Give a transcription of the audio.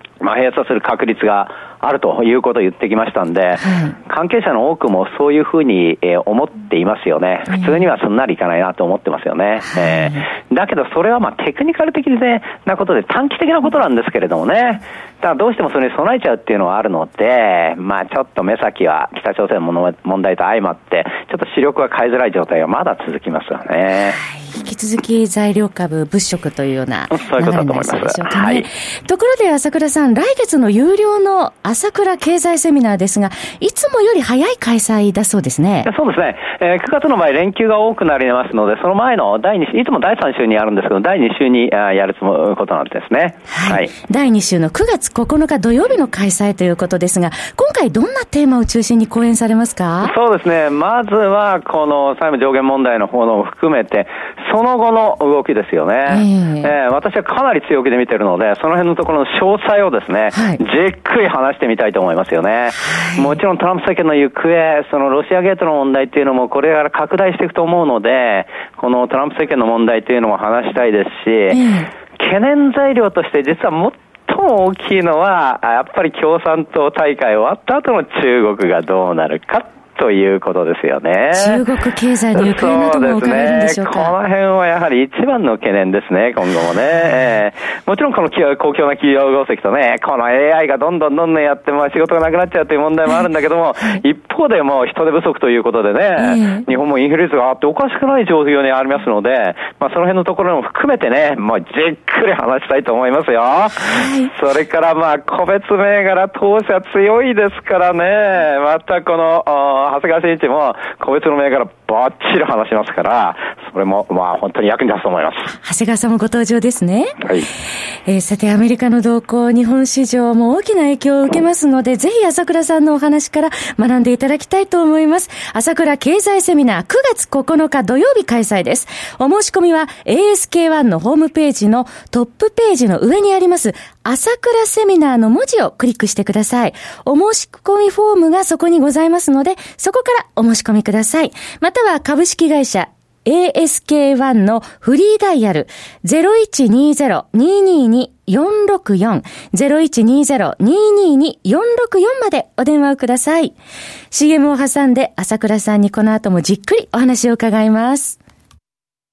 まあ、閉鎖する確率があるということを言ってきましたんで、はい、関係者の多くもそういうふうに、えー、思っていますよね。普通にはすんなりいかないなと思ってますよね。はい、えー、だけどそれはまあテクニカル的なことで短期的なことなんですけれどもね。ただどうしてもそれに備えちゃうっていうのはあるので、まあちょっと目先は北朝鮮の問題と相まって、ちょっと視力が買いづらい状態がまだ続きますよね。引き続き材料株、物色というようなそういうことだと思います。でしょうかね。はい、ところで朝倉さん、来月の有料の朝倉経済セミナーですが、いつもより早い開催だそうですね。そうですね。えー、9月の場合、連休が多くなりますので、その前の第2週、いつも第3週にあるんですけど、第2週にやることなんですね。はい。はい、第2週の9月9日土曜日の開催ということですが、今回どんなテーマを中心に講演されますか？そうですね。まずは、この債務上限問題の方のを含めて、その後の動きですよね。えー、えー、私はかなり強気で見てるので、その辺のところの詳細をですね、はい、じっくり話してみたいと思いますよね。はい、もちろんトランプ政権の行方、そのロシアゲートの問題っていうのもこれから拡大していくと思うので、このトランプ政権の問題っていうのも話したいですし、えー、懸念材料として実はもっとも大きいのは、やっぱり共産党大会終わった後の中国がどうなるかということですよね。中国経済の行方なども伺えるんでしょうか。この辺はやはり一番の懸念ですね、今後もね。えー、もちろんこの公共な企業業績とね、この AI がどんどんどんどんやって、まあ仕事がなくなっちゃうという問題もあるんだけども、一方でも人手不足ということでね、日本もインフレ率があっておかしくない状況にありますので、まあその辺のところも含めてね、もうじっくり話したいと思いますよ。はい、それからまあ個別銘柄投資は強いですからね、またこの、長谷川慎一も個別の銘柄ばっちり話しますから、それも、まあ、本当に役に立つと思います。長谷川さんもご登場ですね。はい。えー、さて、アメリカの動向、日本市場も大きな影響を受けますので、ぜひ朝倉さんのお話から学んでいただきたいと思います。朝倉経済セミナー9月9日土曜日開催です。お申し込みは ASK1 のホームページのトップページの上にあります朝倉セミナーの文字をクリックしてください。お申し込みフォームがそこにございますので、そこからお申し込みください。または株式会社 ASK1 のフリーダイヤル0120-222-464 0120-222-464までお電話をください。CM を挟んで朝倉さんにこの後もじっくりお話を伺います。